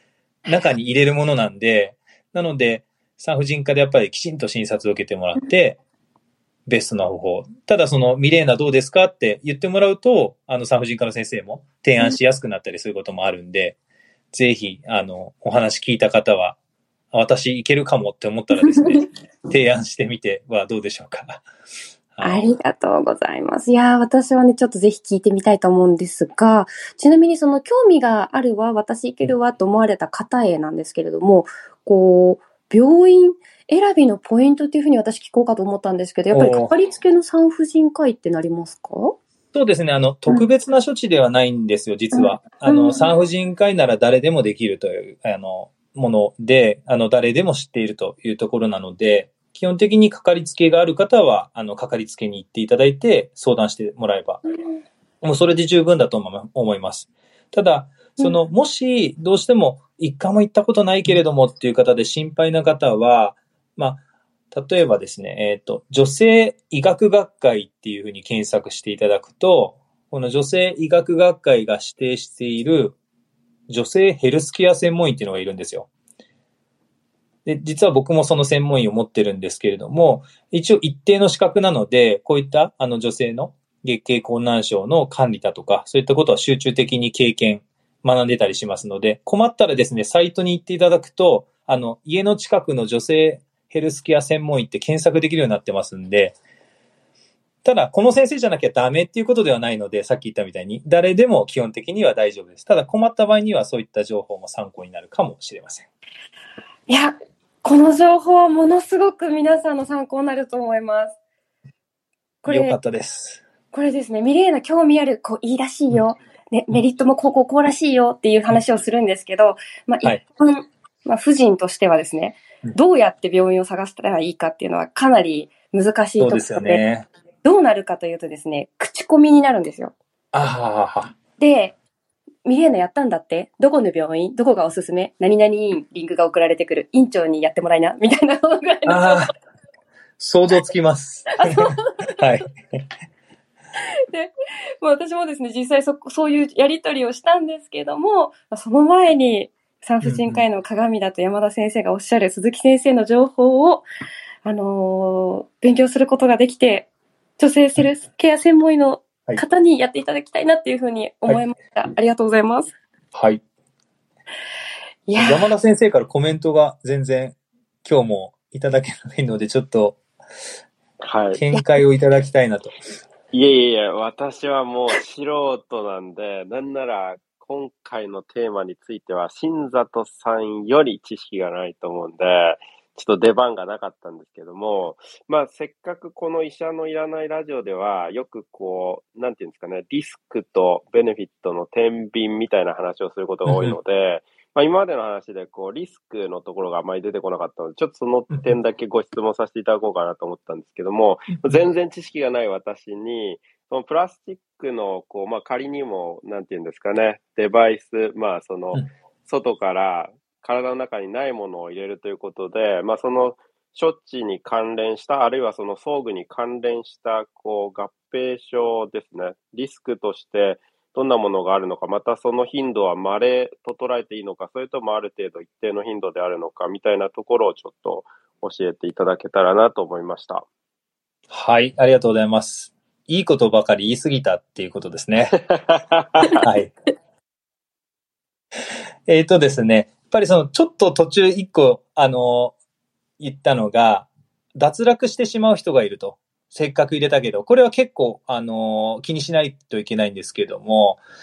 中に入れるものなんで、なので、産婦人科でやっぱりきちんと診察を受けてもらって、ベストな方法。ただその、ミレーナどうですかって言ってもらうと、あの産婦人科の先生も提案しやすくなったりすることもあるんで、ぜひ、あの、お話聞いた方は、あ私いけるかもって思ったらですね、提案してみてはどうでしょうか。はいありがとうございます。いやー、私はね、ちょっとぜひ聞いてみたいと思うんですが、ちなみにその興味があるわ、私いけるわと思われた方へなんですけれども、こう、病院選びのポイントっていうふうに私聞こうかと思ったんですけど、やっぱりかかりつけの産婦人科医ってなりますか？そうですね。あの、特別な処置ではないんですよ、実は。あうんの、産婦人科医なら誰でもできるという、あの、もので、あの、誰でも知っているというところなので、基本的にかかりつけがある方は、あの、かかりつけに行っていただいて、相談してもらえば、もうそれで十分だと思思います。ただ、その、もし、どうしても、一回も行ったことないけれどもっていう方で心配な方は、まあ、例えばですね、えっ、と、女性医学学会っていうふうに検索していただくと、この女性医学学会が指定している女性ヘルスケア専門医っていうのがいるんですよ。で、実は僕もその専門医を持ってるんですけれども、一応一定の資格なので、こういったあの女性の月経困難症の管理だとか、そういったことは集中的に経験、学んでたりしますので、困ったらですね、サイトに行っていただくと、あの、家の近くの女性ヘルスケア専門医って検索できるようになってますんで、ただ、この先生じゃなきゃダメっていうことではないので、さっき言ったみたいに、誰でも基本的には大丈夫です。ただ、困った場合にはそういった情報も参考になるかもしれません。いや、この情報はものすごく皆さんの参考になると思います。これよかっ、たです。これですね、ミレーナ興味ある、こう、いいらしいよ。ね、メリットもこうこうこうらしいよっていう話をするんですけど、まあ、はい一般、まあ、婦人としてはですねうん、どうやって病院を探したらいいかっていうのはかなり難しいところそうですよね。どうなるかというとですね、口コミになるんですよ。ああ、で、ミレーナやったんだって？どこの病院？どこがおすすめ？何々院リンクが送られてくる？院長にやってもらいなみたいなのぐらいのああ、想像つきます。はい。で、まあ、私もですね、実際そ、そういうやりとりをしたんですけども、まあその前に、産婦人科医の鏡だと山田先生がおっしゃる鈴木先生の情報を、あのー勉強することができて、女性セルフケア専門医の方にやっていただきたいなっていうふうに思いました。ありがとうございます。はい。いやー山田先生からコメントが全然今日もいただけないので、ちょっとはい。見解をいただきたいなと。いえいえいえ、私はもう素人なんで、なんなら今回のテーマについては、新里さんより知識がないと思うんで、ちょっと出番がなかったんですけども、まあせっかくこの医者のいらないラジオでは、よくこう、なんていうんですかね、リスクとベネフィットの天秤みたいな話をすることが多いので、まあ今までの話でこう、リスクのところがあまり出てこなかったので、ちょっとその点だけご質問させていただこうかなと思ったんですけども、全然知識がない私に、そのプラスチックの、こう、まあ、仮にも、なんていうんですかね、デバイス、まあ、そのうん、外から体の中にないものを入れるということで、まあ、その、処置に関連した、あるいはその装具に関連した、こう、合併症ですね、リスクとして、どんなものがあるのか、またその頻度は稀と捉えていいのか、それともある程度一定の頻度であるのか、みたいなところをちょっと教えていただけたらなと思いました。はい、ありがとうございます。いいことばかり言い過ぎたっていうことですね。はい。えっ、とですね、やっぱりその、ちょっと途中一個、あの、言ったのが、脱落してしまう人がいると。せっかく入れたけど、これは結構、あの、気にしないといけないんですけども、